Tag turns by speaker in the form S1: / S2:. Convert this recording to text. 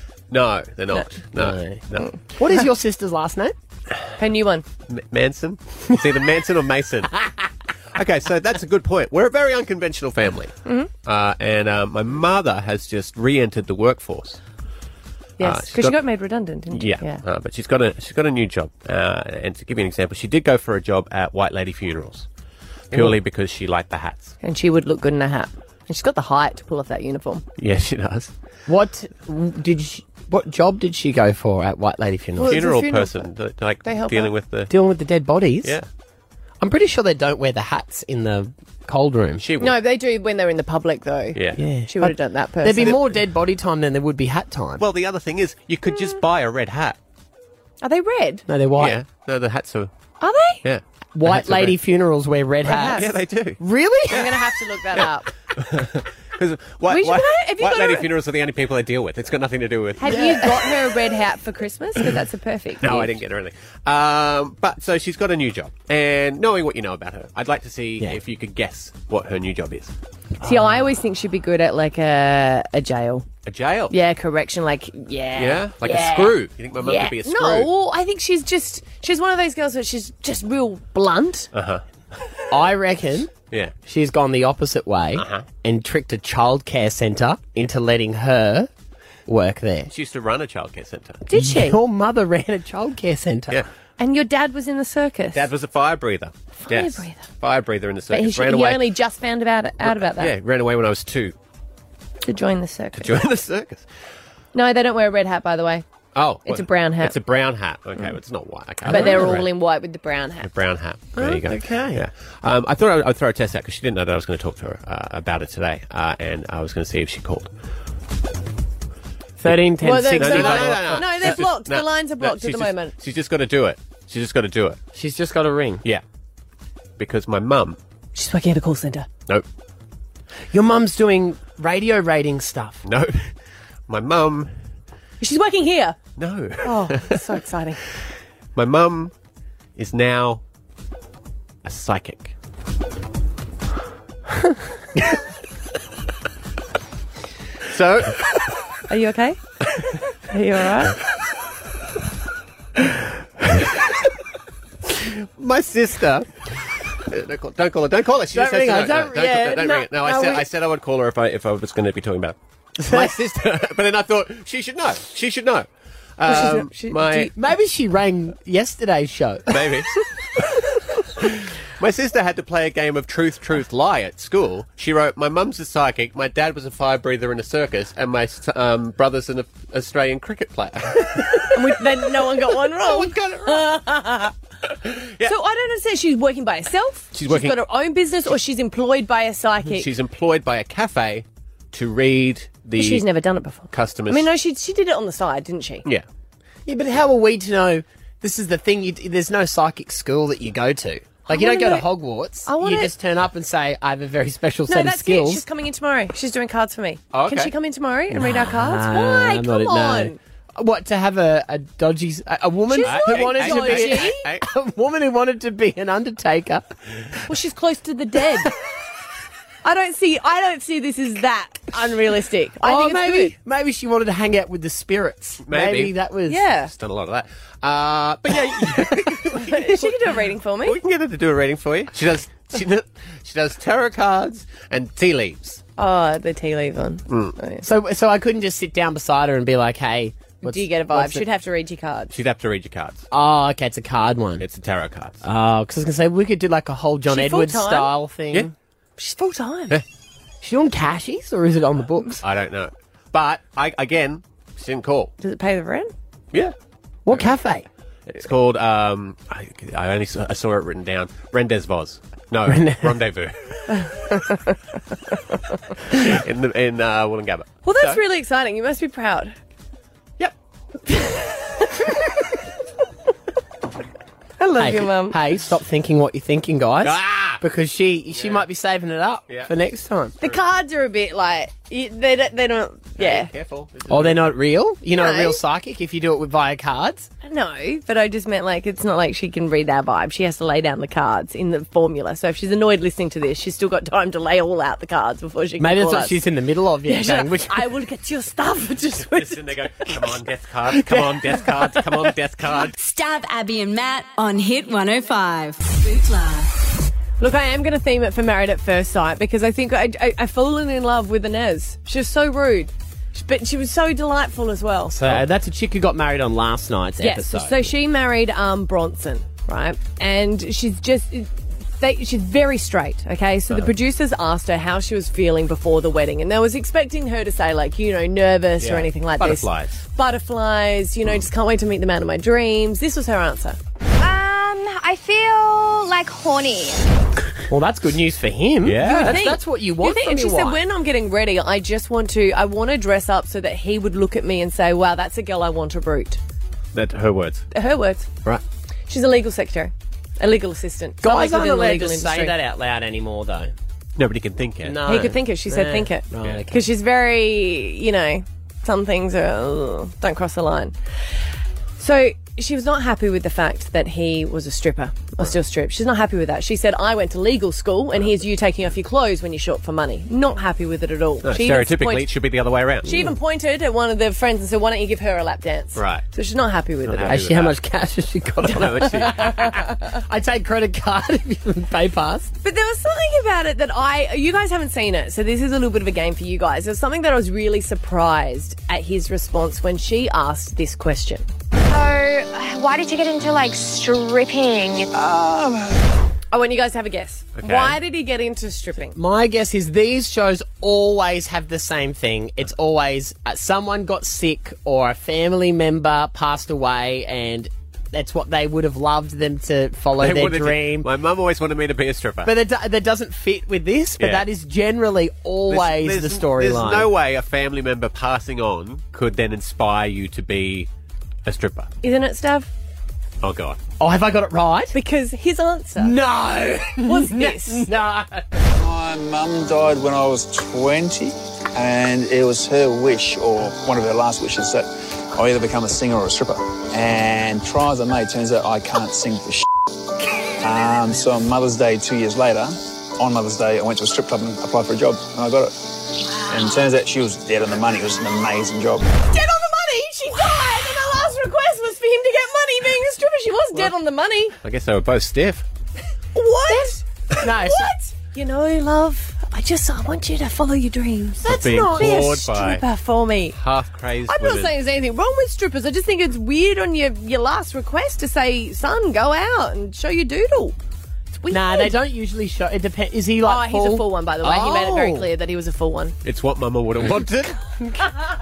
S1: No, they're not. No. no.
S2: What is your sister's last name?
S3: Her new one.
S1: M- Manson? It's either Manson or Mason. Okay, so that's a good point. We're a very unconventional family.
S2: Mm-hmm.
S1: Uh, and uh, my mother has just re entered the workforce.
S3: Yes,
S1: Uh, she's
S3: because she
S1: got-
S3: got made redundant, didn't she?
S1: Yeah, Uh, but she's got a she's got a new job. Uh, and to give you an example, she did go for a job at White Lady Funerals purely because she liked the hats.
S3: And she would look good in a hat. And she's got the height to pull off that uniform.
S1: Yes, she does.
S2: What did she, what job did she go for at White Lady Funeral?
S3: Well, it's a
S1: funeral,
S3: funeral
S1: person, th- like
S3: They help
S1: dealing
S3: out.
S1: with the
S2: Dealing with the dead bodies.
S1: yeah.
S2: I'm pretty sure they don't wear the hats in the cold room.
S1: She would.
S3: No, they do when they're in the public, though.
S1: yeah.
S2: Yeah.
S3: She would have done that person.
S2: There'd be more dead body time than there would be hat time.
S1: Well, the other thing is, you could
S3: Mm.
S1: just buy a red hat.
S3: Are they red?
S2: no, they're white.
S1: Yeah. No, the hats are.
S3: Are they?
S1: Yeah. The
S2: White
S1: hats are
S2: lady
S1: red.
S2: funerals wear red hats.
S1: Yeah, they do.
S2: Really?
S3: I'm going to have to look that up.
S1: 'Cause white,
S3: We should-
S1: white,
S3: have you
S1: white
S3: got
S1: lady
S3: a-
S1: funerals are the only people I deal with. It's got nothing to do with.
S3: Have you got her a red hat for Christmas? Because that's a perfect.
S1: No,
S3: gift.
S1: I didn't get her anything. Um, but so she's got a new job, and knowing what you know about her, I'd like to see
S2: Yeah.
S1: if you could guess what her new job is.
S3: See, I always think she'd be good at like a a jail.
S1: A jail.
S3: Yeah, correction. Like, yeah.
S1: Yeah. Like
S3: Yeah.
S1: a screw. You think my mum could be a screw?
S3: No, I think she's just she's one of those girls where she's just real blunt.
S2: Uh-huh. I reckon
S1: Yeah. Uh-huh.
S2: she's gone the opposite way and tricked a childcare centre into letting her work there.
S1: She used to run a childcare centre.
S3: Did she?
S2: Your mother ran a childcare centre.
S1: Yeah.
S3: And your dad was in the circus.
S1: Dad was a fire breather. Fire
S3: breather.
S1: Fire breather in the
S3: But he,
S1: circus. ran away.
S3: only just found about out about that
S1: Yeah, ran away when I was two.
S3: to join the circus.
S1: Join the circus.
S3: No, they don't wear a red hat, by the way.
S1: Oh,
S3: It's
S1: well,
S3: a brown hat. Mm.
S1: It's a brown hat. Okay, well, it's not white. Okay,
S3: But they're
S1: Brown.
S3: all in white with the brown hat. Oh,
S1: brown hat. There you go.
S2: okay.
S1: Yeah. Um, I thought I'd, I'd throw a test out because she didn't know that I was going to talk to her uh, about it today, uh, and I was going to see if she called.
S2: 13, 10,
S3: Well, they-
S2: 6,
S3: they-
S2: no, no,
S3: they-
S2: no.
S3: No, they're
S1: She's just-
S3: blocked. The lines are blocked at the
S1: she's just-
S3: moment.
S1: She's just got to do it. She's just got to do it.
S2: She's just got a ring.
S1: Yeah. Because my mum.
S3: She's working at a call centre.
S1: Nope.
S2: Your mum's doing radio rating stuff.
S1: No. My mum.
S3: She's working here.
S1: No.
S3: Oh, it's so exciting.
S1: My mum is now a psychic. so
S3: Are you okay? Are you all right?
S1: My sister. Don't call, don't call her. Don't call her. She
S2: Don't
S1: just has
S2: ring
S1: to
S2: her,
S1: know.
S2: don't-
S1: No,
S2: yeah,
S1: call- don't
S2: no,
S1: ring her. No, I
S2: no,
S1: said
S2: we-
S1: I said I would call her if I if I was going to be talking about my sister. But then I thought she should know. She should know.
S2: Well, she's-
S1: Um,
S2: she-
S1: my
S2: do you- maybe she rang yesterday's show.
S1: Maybe. my sister had to play a game of truth, truth, lie at school. She wrote, "My mum's a psychic. My dad was a fire breather in a circus, and my s- um, brother's an Australian cricket player."
S3: And we, then no one got one wrong.
S1: got it wrong.
S3: So I don't understand. She's working by herself.
S1: She's working-
S3: She's got her own business, or she's employed by a psychic.
S1: She's employed by a cafe to read the
S3: She's never done it before. I
S1: customers.
S3: mean, no, she she did it on the side, didn't she?
S1: yeah.
S2: Yeah, but how are we to know? This is the thing. You, there's no psychic school that you go to. Like you
S3: I
S2: don't go
S3: wanna
S2: to
S3: know-
S2: Hogwarts.
S3: I wanna-
S2: You just turn up and say, "I have a very special
S3: No,
S2: set of
S3: that's it.
S2: skills."
S3: She's coming in tomorrow. She's doing cards for me.
S1: Oh,
S3: Can
S1: okay.
S3: she come in tomorrow and read our cards?
S2: Ah,
S3: Why?
S2: I'm not-
S3: come
S2: no.
S3: on.
S2: What to have a, a dodgy s- a, a woman
S3: She's
S2: who
S3: not
S2: wanted to
S3: dodgy.
S2: be a, woman who wanted to be an undertaker?
S3: Well, she's close to the dead. I don't see. I don't see this as that unrealistic. Oh, I think it's
S2: maybe
S3: good.
S2: maybe she wanted to hang out with the spirits.
S1: Maybe.
S2: that was
S3: Yeah,
S1: She's done a lot of that. Uh, but yeah,
S3: she could do a reading for me.
S1: we can get her to do a reading for you. She does. She does, she does tarot cards and tea leaves.
S3: Oh, the tea leaf one. Oh, yeah.
S2: Mm. So so I couldn't just sit down beside her and be like, "Hey, what's-
S3: Do you get a vibe?
S2: what's
S3: She'd
S2: the-
S3: have to read your cards.
S1: She'd have to read your cards.
S2: Oh, okay, it's a card one.
S1: It's the tarot cards.
S2: Oh, because I was gonna say we could do like a whole John
S3: She
S2: Edwards
S3: full-time?
S2: style thing.
S1: Yeah.
S3: She's full time.
S2: She doing cashies or is it on the books?
S1: I don't know. But I again, she didn't call.
S3: Does it pay the rent?
S1: Yeah.
S2: What cafe?
S1: It's called. Um, I, I only saw, I saw it written down. Rendez Vos. No, rendezvous. in the, in uh, Wollongabba.
S3: Well, that's really exciting. You must be proud.
S1: Yep.
S3: I love
S2: Hey,
S3: you, mum.
S2: hey, stop thinking what you're thinking, guys.
S1: Ah!
S2: Because she she might be saving it up
S1: Yeah.
S2: for next time.
S3: The cards are a bit like you, they don't, they don't. Yeah,
S1: Careful. This is-
S2: Or Oh, they're not real. You know,
S3: No.
S2: a real psychic if you do it with via cards.
S3: no, but I just meant like it's not like she can read our vibe. She has to lay down the cards in the formula. So if she's annoyed listening to this, she's still got time to lay all out the cards before she. Can
S2: Maybe that's
S3: call
S2: what
S3: us.
S2: she's in the middle of. Yeah,
S3: Shut
S2: going,
S3: up.
S2: which
S3: I will get your stuff. Just
S1: Just in there go, come on, death cards, come on, death cards, come on, death cards.
S4: Stab Abby and Matt on Hit 105. Bootla.
S3: Look, I am going to theme it for Married at First Sight because I think I, I, I've fallen in love with Inez. She was so rude, but she was so delightful as well.
S2: so that's a chick who got married on last night's
S3: Yes.
S2: episode.
S3: So she married um, Bronson, right? And she's just. They, she's very straight, okay? So the producers asked her how she was feeling before the wedding, and they was expecting her to say, like, you know, nervous or
S1: Yeah.
S3: anything like
S1: Butterflies.
S3: this. Butterflies. You know, just can't wait to meet the man of my dreams. This was her answer.
S5: Um, I feel like horny.
S2: well, that's good news for him.
S1: Yeah.
S2: that's,
S3: think-
S2: that's what you
S3: You
S2: want
S3: think-
S2: from
S3: and she
S2: your
S3: said,
S2: wife.
S3: when I'm getting ready, I just want to, I want to dress up so that he would look at me and say, wow, that's a girl I want to root.
S1: That's her words.
S3: Her words.
S1: Right.
S3: She's a legal secretary, a legal assistant. Not like
S2: Guys aren't
S3: within the
S2: allowed
S3: legal
S2: to say
S3: industry.
S2: that out loud anymore, though.
S1: Nobody can think it.
S2: No,
S3: He could think it. She said,
S2: Nah.
S3: think it.
S2: Right, okay.
S3: Because she's very, you know, some things are, "Ugh, don't cross the line. So she was not happy with the fact that he was a stripper, or still strip. She's not happy with that. She said, I went to legal school and here's you taking off your clothes when you're short for money. Not happy with it at all.
S1: No,
S3: She even
S1: stereotypically,
S3: pointed-
S1: it should be the other way around.
S3: she even pointed at one of their friends and said, why don't you give her a lap dance?
S1: Right.
S3: So she's not happy with it at all.
S2: Has she, how much cash has she got on her?
S1: No, it's-
S2: I take credit card if you pay pass.
S3: But there was something about it that I, you guys haven't seen it, so this is a little bit of a game for you guys. There's something that I was really surprised at his response when she asked this question.
S5: So, why did you get into like stripping?
S2: Um.
S3: I want you guys to have a guess. Why did he get into stripping?
S2: My guess is these shows always have the same thing. It's always uh, someone got sick or a family member passed away, and that's what they would have loved them to follow
S1: They
S2: their
S1: wanted to-
S2: dream.
S1: my mum always wanted me to be a stripper.
S2: but it, do- that doesn't fit with this. But
S1: Yeah.
S2: that is generally always
S1: There's-
S2: the storyline.
S1: There's no way a family member passing on could then inspire you to be a stripper.
S3: Isn't it, Stav?
S1: Oh God.
S2: oh, have I got it right?
S3: Because his answer
S2: No,
S3: was this.
S2: no.
S6: My mum died when I was 20, and it was her wish, or one of her last wishes, that I either become a singer or a stripper. And try as I may, turns out I can't sing for shit. Um, so on Mother's Day, two years later, on Mother's Day, I went to a strip club and applied for a job, and I got it. And turns out she was dead on the money. It was an amazing job.
S3: Dead on the money! She died! That's dead on the money.
S1: I guess they were both stiff.
S3: What?
S2: No, what?
S3: You know, love, I just I want you to follow your dreams. That's
S1: being
S3: not be a
S1: clawed by-
S3: stripper for me.
S1: Half crazed.
S3: I'm not saying there's anything wrong with strippers. I just think it's weird on your, your last request to say, son, go out and show your doodle. It's weird.
S2: Nah, they don't usually show. It depends. Is he
S3: Oh,
S2: like?
S3: he's a full one, by the way. He made it very
S2: Oh.
S3: clear that he was a full one.
S1: It's what Mama would have wanted.